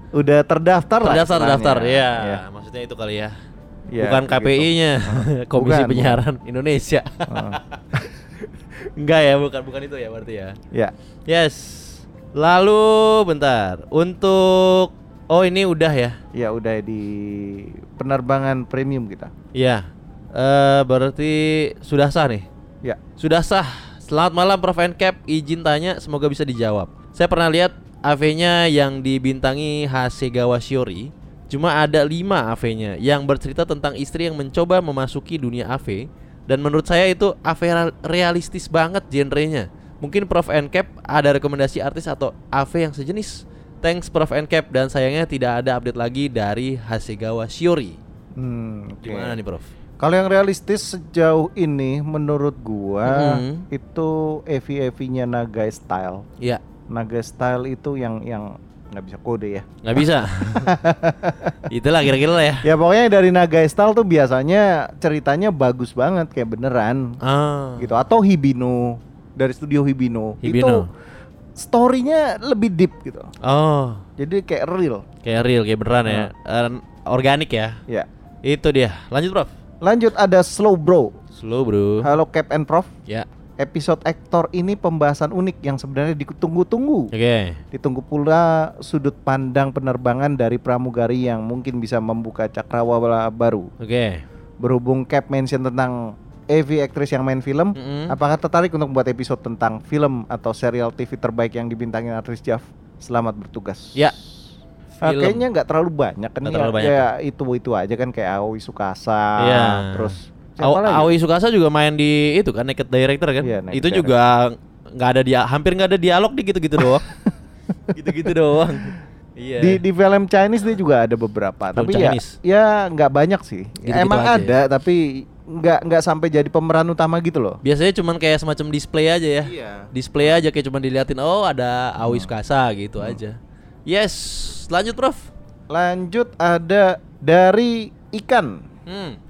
Udah terdaftar, lah terdaftar istilahnya. terdaftar ya Ya. maksudnya itu kali ya Ya, bukan kayak gitu. KPI-nya Komisi Bukan, Ah. Penyiaran Indonesia Heeh. enggak ya bukan bukan itu ya berarti ya ya. Yes. Lalu bentar. Untuk oh ini udah ya. Ya udah di penerbangan premium kita. Iya. Eh berarti sudah sah nih. Ya. Sudah sah. Selamat malam Prof Cap, izin tanya semoga bisa dijawab. Saya pernah lihat AV-nya yang dibintangi Hasegawa Shiori. Cuma ada 5 AV-nya yang bercerita tentang istri yang mencoba memasuki dunia AV dan menurut saya itu AV ra- realistis banget genrenya. Mungkin Prof Cap ada rekomendasi artis atau AV yang sejenis. Thanks Prof Cap dan sayangnya tidak ada update lagi dari Hasegawa Shiori. Hmm, oke. Gimana nih Prof? Kalau yang realistis sejauh ini menurut gua Mhm. itu E EV-EV-nya Naga Style. Iya, Naga Style itu yang yang nggak bisa kode ya. nggak bisa. Itulah kira-kira lah ya. Ya pokoknya dari Naga Style tuh biasanya ceritanya bagus banget kayak beneran Ah. gitu atau Hibino dari studio Hibino, Hibino. itu story-nya lebih deep gitu. Oh, Jadi kayak real. kayak real, kayak beneran ya. Ah. Eh, organik ya. Ya. Itu dia. Lanjut, Prof. Lanjut ada Slow Bro. Slow, Bro. Halo Cap and Prof. Ya. Episode aktor ini pembahasan unik yang sebenarnya ditunggu-tunggu. Oke. Ditunggu pula sudut pandang penerbangan dari pramugari yang mungkin bisa membuka cakrawala baru. Oke. Berhubung Cap mention tentang AV aktris yang main film, Mm-mm. apakah tertarik untuk membuat episode tentang film atau serial TV terbaik yang dibintangi aktris Jav? Selamat bertugas. Ya. Ah, Film. kayaknya nggak terlalu banyak kan Nggak ya, terlalu banyak. ya itu itu aja kan kayak Aoi Sukasa, Iya. terus siapa Aw- lagi? Aoi Sukasa juga main di itu kan Naked Director kan. Iya, Naked itu juga nggak ada dia hampir nggak ada dialog di gitu-gitu doang. gitu-gitu doang. Iya. Di di film Chinese dia juga ada beberapa, Film tapi Chinese. ya ya nggak banyak sih. Gitu-gitu Emang aja ada tapi nggak nggak sampai jadi pemeran utama gitu loh. Biasanya cuman kayak semacam display aja ya. Iya. Display aja kayak cuman diliatin oh ada Hmm. Aoi Sukasa gitu aja. Yes, lanjut Prof. Lanjut ada dari Ikan. Hmm.